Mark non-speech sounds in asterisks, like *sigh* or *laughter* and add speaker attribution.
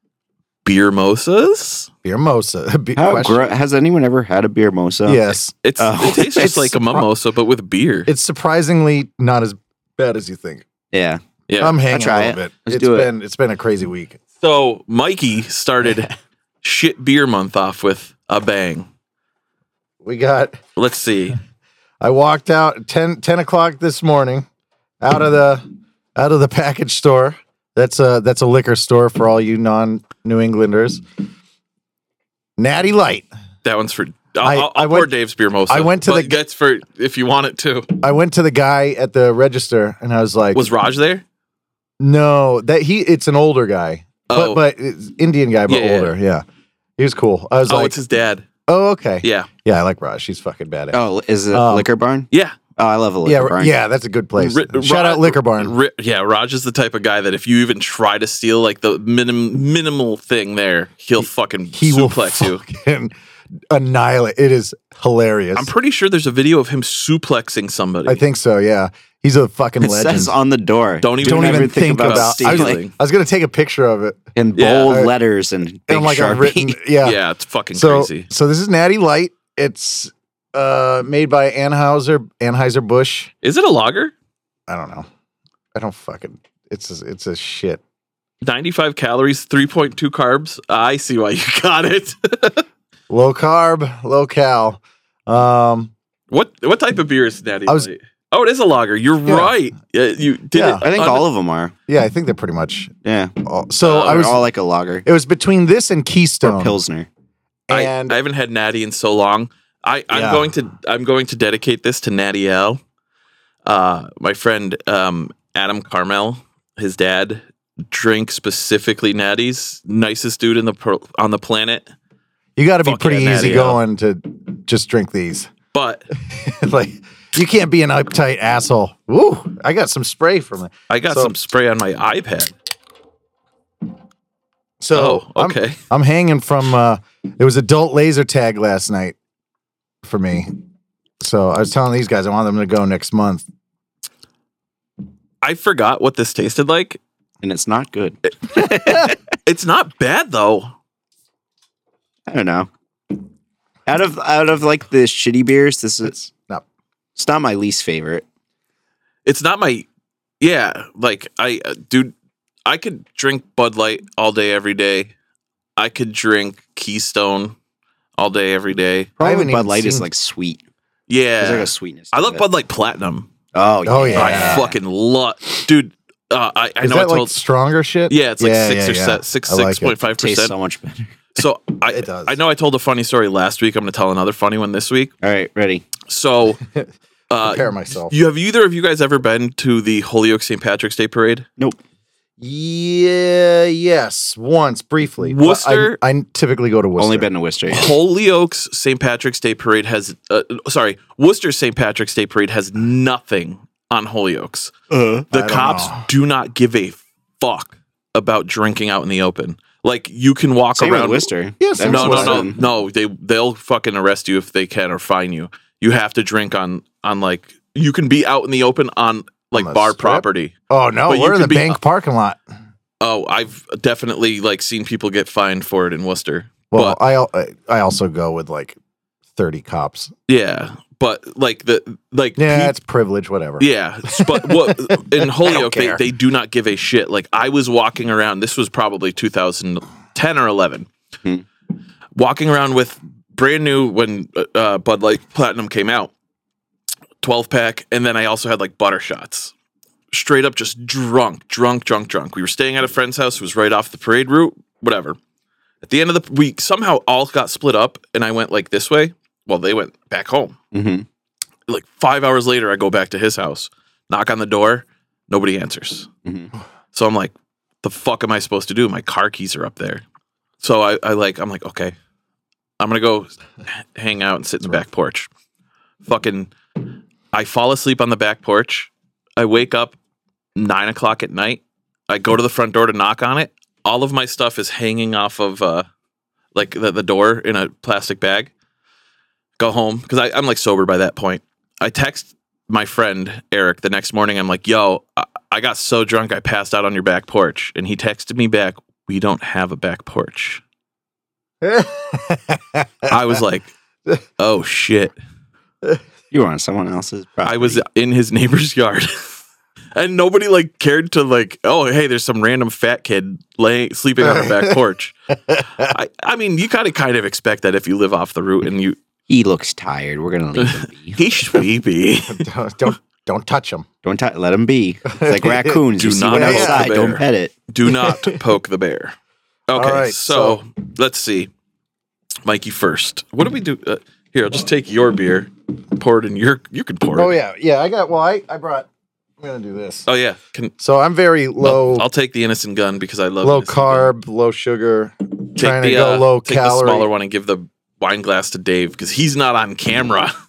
Speaker 1: beer mosas.
Speaker 2: Beer mosa. *laughs* Be-
Speaker 3: How
Speaker 2: question.
Speaker 3: gro- has anyone ever had a beer mosa?
Speaker 2: Yes.
Speaker 1: It's,
Speaker 3: Oh.
Speaker 1: it tastes just
Speaker 3: It's
Speaker 1: like a
Speaker 3: surpri-
Speaker 1: mimosa, but with beer.
Speaker 2: It's surprisingly not as bad as you think.
Speaker 3: Yeah.
Speaker 1: yeah.
Speaker 2: I'm hanging a
Speaker 3: try
Speaker 2: little
Speaker 3: it.
Speaker 2: bit.
Speaker 3: Let's
Speaker 2: it's
Speaker 3: do it.
Speaker 2: been it's been a crazy week.
Speaker 1: So Mikey
Speaker 3: *laughs*
Speaker 1: started shit beer month off with a bang.
Speaker 2: We got
Speaker 1: Let's see.
Speaker 2: I walked out 10, 10 o'clock this morning out of the out of the package store. That's a that's a liquor store for all you non New Englanders. Natty Light.
Speaker 1: That one's for. I'll,
Speaker 2: I-
Speaker 1: I, will
Speaker 2: I
Speaker 1: pour
Speaker 2: went-
Speaker 1: Dave's beer mimosa.
Speaker 2: I went to
Speaker 1: but
Speaker 2: the-
Speaker 1: That's for if you want it to.
Speaker 2: I went to the guy at the register and I was like,
Speaker 1: Was Raj there?
Speaker 2: "No, that he it's an older guy,
Speaker 1: Oh,
Speaker 2: but but it's Indian guy, but
Speaker 1: Yeah, yeah,
Speaker 2: older. Yeah. he was cool. I was
Speaker 1: oh,
Speaker 2: like,
Speaker 1: it's his
Speaker 2: *laughs*
Speaker 1: dad.
Speaker 2: "Oh, okay, yeah.
Speaker 1: Yeah,
Speaker 2: I like Raj. She's fucking badass.
Speaker 3: Oh, is it
Speaker 2: Um,
Speaker 3: Liquor Barn?
Speaker 1: yeah.
Speaker 3: Oh, I love a Liquor
Speaker 2: yeah,
Speaker 3: Barn.
Speaker 2: yeah, that's a good place.
Speaker 1: Ri-
Speaker 2: Shout
Speaker 1: Ra-
Speaker 2: out Liquor Barn.
Speaker 1: Ri- yeah, Raj is the type of guy that if you even try to steal like the minim- minimal thing there, he'll fucking
Speaker 2: he will
Speaker 1: suplex you.
Speaker 2: fucking annihilate. It is hilarious.
Speaker 1: I'm pretty sure there's a video of him suplexing somebody.
Speaker 2: I think so. Yeah, he's a fucking
Speaker 3: It
Speaker 2: legend.
Speaker 3: says on the door.
Speaker 1: Don't even-
Speaker 2: Don't
Speaker 3: ever
Speaker 2: even think about. I, was,
Speaker 1: stealing.
Speaker 2: I was gonna take a picture of it
Speaker 3: in
Speaker 1: Yeah.
Speaker 3: bold
Speaker 2: Uh,
Speaker 3: letters and big
Speaker 2: and like
Speaker 3: sharpie.
Speaker 2: a
Speaker 1: *laughs*
Speaker 2: written. Yeah.
Speaker 1: yeah, it's fucking
Speaker 2: so
Speaker 1: crazy.
Speaker 2: so this is Natty Light. It's uh made by Anheuser Anheuser Busch.
Speaker 1: Is it a lager?
Speaker 2: I don't know. I don't fucking. It's a, it's a shit.
Speaker 1: 95 calories, 3.2 carbs. I see why you *laughs* got it.
Speaker 2: Low carb, low cal. Um,
Speaker 1: what what type of beer is Natty
Speaker 2: I was-
Speaker 1: Light? Oh, it is a lager. You're
Speaker 2: Yeah.
Speaker 1: right. Yeah, you did
Speaker 2: Yeah.
Speaker 1: it. Um,
Speaker 3: I think
Speaker 1: on-
Speaker 3: all of them are.
Speaker 2: yeah, I think they're pretty much.
Speaker 3: Yeah.
Speaker 2: All, so
Speaker 1: Uh,
Speaker 2: I
Speaker 3: They're
Speaker 2: was.
Speaker 3: all like a lager
Speaker 2: it was between this and Keystone.
Speaker 3: or Pilsner.
Speaker 1: I,
Speaker 2: and
Speaker 1: I haven't had Natty in so long. I, I'm
Speaker 2: Yeah.
Speaker 1: going to I'm going to dedicate this to Natty L. Uh, my friend um, Adam Carmel his dad drank specifically natties. Nicest dude in the pro- on the planet.
Speaker 2: You got to be
Speaker 1: Fuck
Speaker 2: pretty
Speaker 1: yeah, Natty,
Speaker 2: easy going to just drink these. *laughs*
Speaker 1: But
Speaker 2: like you can't be an uptight asshole. Ooh, I got some spray from it.
Speaker 1: I got
Speaker 2: So-
Speaker 1: some spray on my iPad.
Speaker 2: So
Speaker 1: oh,
Speaker 2: I'm-
Speaker 1: okay.
Speaker 2: I'm, hanging from uh it was adult laser tag last night for me. So I was telling these guys I want them to go next month.
Speaker 1: I forgot what this tasted like.
Speaker 3: and it's not good.
Speaker 1: It's not bad though.
Speaker 3: I don't know. Out of out of like the shitty beers, this is
Speaker 2: not-
Speaker 3: It's not my least favorite.
Speaker 1: It's not my yeah, like I uh, dude I could drink Bud Light all day every day. I could drink Keystone all day every day.
Speaker 2: I
Speaker 3: Probably
Speaker 2: haven't
Speaker 3: Bud
Speaker 2: even
Speaker 3: Light is
Speaker 2: seen-
Speaker 3: like sweet. There's like
Speaker 1: Yeah.
Speaker 3: a sweetness.
Speaker 1: I
Speaker 3: to
Speaker 1: love
Speaker 3: it.
Speaker 1: Bud Light Platinum.
Speaker 3: Oh yeah.
Speaker 2: Oh, yeah.
Speaker 1: I fucking love dude uh, I, I
Speaker 2: Is
Speaker 1: know I
Speaker 2: that
Speaker 1: told
Speaker 2: like stronger shit?
Speaker 1: yeah, it's like
Speaker 2: Yeah,
Speaker 1: six
Speaker 2: yeah,
Speaker 1: or
Speaker 2: yeah.
Speaker 1: se- six
Speaker 2: I like it.
Speaker 1: six point five
Speaker 3: tastes
Speaker 1: percent.
Speaker 3: so much better.
Speaker 1: So I
Speaker 2: It does.
Speaker 1: I know I told a funny story last week. I'm going to tell another funny one this week.
Speaker 3: All right, ready.
Speaker 2: *laughs*
Speaker 1: So uh,
Speaker 2: Prepare myself.
Speaker 1: You have either of you guys ever been to the Holyoke St. Patrick's Day parade?
Speaker 3: Nope.
Speaker 2: Yeah, yes, once briefly. But I-
Speaker 1: Worcester-
Speaker 2: I, typically go to Worcester.
Speaker 3: Only been to Worcester. yeah.
Speaker 1: Holyoke's St. Patrick's Day parade has, uh, sorry, Worcester's St. Patrick's Day parade has nothing on Holyoke's.
Speaker 2: Uh, I
Speaker 1: The
Speaker 2: don't
Speaker 1: cops
Speaker 2: know.
Speaker 1: do not give a fuck about drinking out in the open. Like you can walk
Speaker 3: Same with
Speaker 1: around.
Speaker 3: Worcester.
Speaker 2: Yeah, same
Speaker 1: No,
Speaker 2: with
Speaker 1: no, no,
Speaker 3: Worcester.
Speaker 1: no. They they'll fucking arrest you if they can or fine you. You have to drink on on like you can be out in the open on like
Speaker 2: the
Speaker 1: bar
Speaker 2: strip?
Speaker 1: property.
Speaker 2: Oh no,
Speaker 1: But you
Speaker 2: we're in
Speaker 1: could
Speaker 2: the
Speaker 1: be-
Speaker 2: bank parking lot.
Speaker 1: Oh, I've definitely like seen people get fined for it in Worcester.
Speaker 2: Well,
Speaker 1: but
Speaker 2: I al- I I also go with like thirty cops.
Speaker 1: yeah, but like the like
Speaker 2: Yeah,
Speaker 1: peop-
Speaker 2: it's privilege, whatever.
Speaker 1: yeah. s- But what
Speaker 2: *laughs*
Speaker 1: in Holyoke they,
Speaker 2: care.
Speaker 1: they do not give a shit. Like I was walking around. This was probably 2010 or 11.
Speaker 3: Hmm.
Speaker 1: Walking around with brand new when uh, uh, Bud Light Platinum came out, 12 pack, and then I also had like butter shots. Straight up, just drunk, drunk, drunk, drunk. We were staying at a friend's house who was right off the parade route. Whatever. At the end of the week, somehow all got split up, and I went like this way. Well, they went back home
Speaker 3: Mhm.
Speaker 1: like five hours later, I go back to his house, knock on the door, nobody answers.
Speaker 3: Mhm.
Speaker 1: So I'm like, the fuck am I supposed to do? My car keys are up there. So I, I like, I'm like, okay, I'm gonna go h- hang out and sit in the back porch. Fucking, I fall asleep on the back porch. I wake up nine o'clock at night. I go to the front door to knock on it. All of my stuff is hanging off of uh, like the, the door in a plastic bag. Go home because I'm like sober by that point. I text my friend Eric the next morning. I'm like, yo, I, I got so drunk I passed out on your back porch. And he texted me back, we don't have a back porch.
Speaker 2: *laughs*
Speaker 1: I was like, oh shit.
Speaker 3: You were on someone else's. Property.
Speaker 1: I was in his neighbor's yard. *laughs* and nobody like cared to like, oh hey, there's some random fat kid laying sleeping on our back porch. I, I mean, you gotta kind of expect that if you live off the route and you
Speaker 3: He looks tired. We're gonna leave
Speaker 2: *laughs*
Speaker 3: him be.
Speaker 1: he's sleepy.
Speaker 2: don't, don't don't touch them.
Speaker 3: Don't ti- let him be.
Speaker 2: *laughs*
Speaker 3: It's like raccoons.
Speaker 1: Do
Speaker 3: you see
Speaker 1: not
Speaker 3: one
Speaker 2: poke the
Speaker 3: outside. Don't
Speaker 1: bear.
Speaker 3: pet it.
Speaker 1: Do
Speaker 2: *laughs*
Speaker 1: not poke the bear. Okay,
Speaker 2: right,
Speaker 1: so, let's see. Mikey first. What do we do? Uh, here, I'll just take your beer, pour it in your. You can pour it.
Speaker 2: Oh yeah, yeah. I got. Well, I I brought. I'm gonna do this.
Speaker 1: Oh yeah. Can,
Speaker 2: So I'm very low
Speaker 1: I'll, I'll take the innocent gun because I love
Speaker 2: low
Speaker 1: Innocent Gun.
Speaker 2: carb, low sugar.
Speaker 1: Take
Speaker 2: trying to
Speaker 1: the,
Speaker 2: go
Speaker 1: uh,
Speaker 2: low
Speaker 1: take the smaller
Speaker 2: calorie.
Speaker 1: one and give the wine glass to Dave because he's not on camera.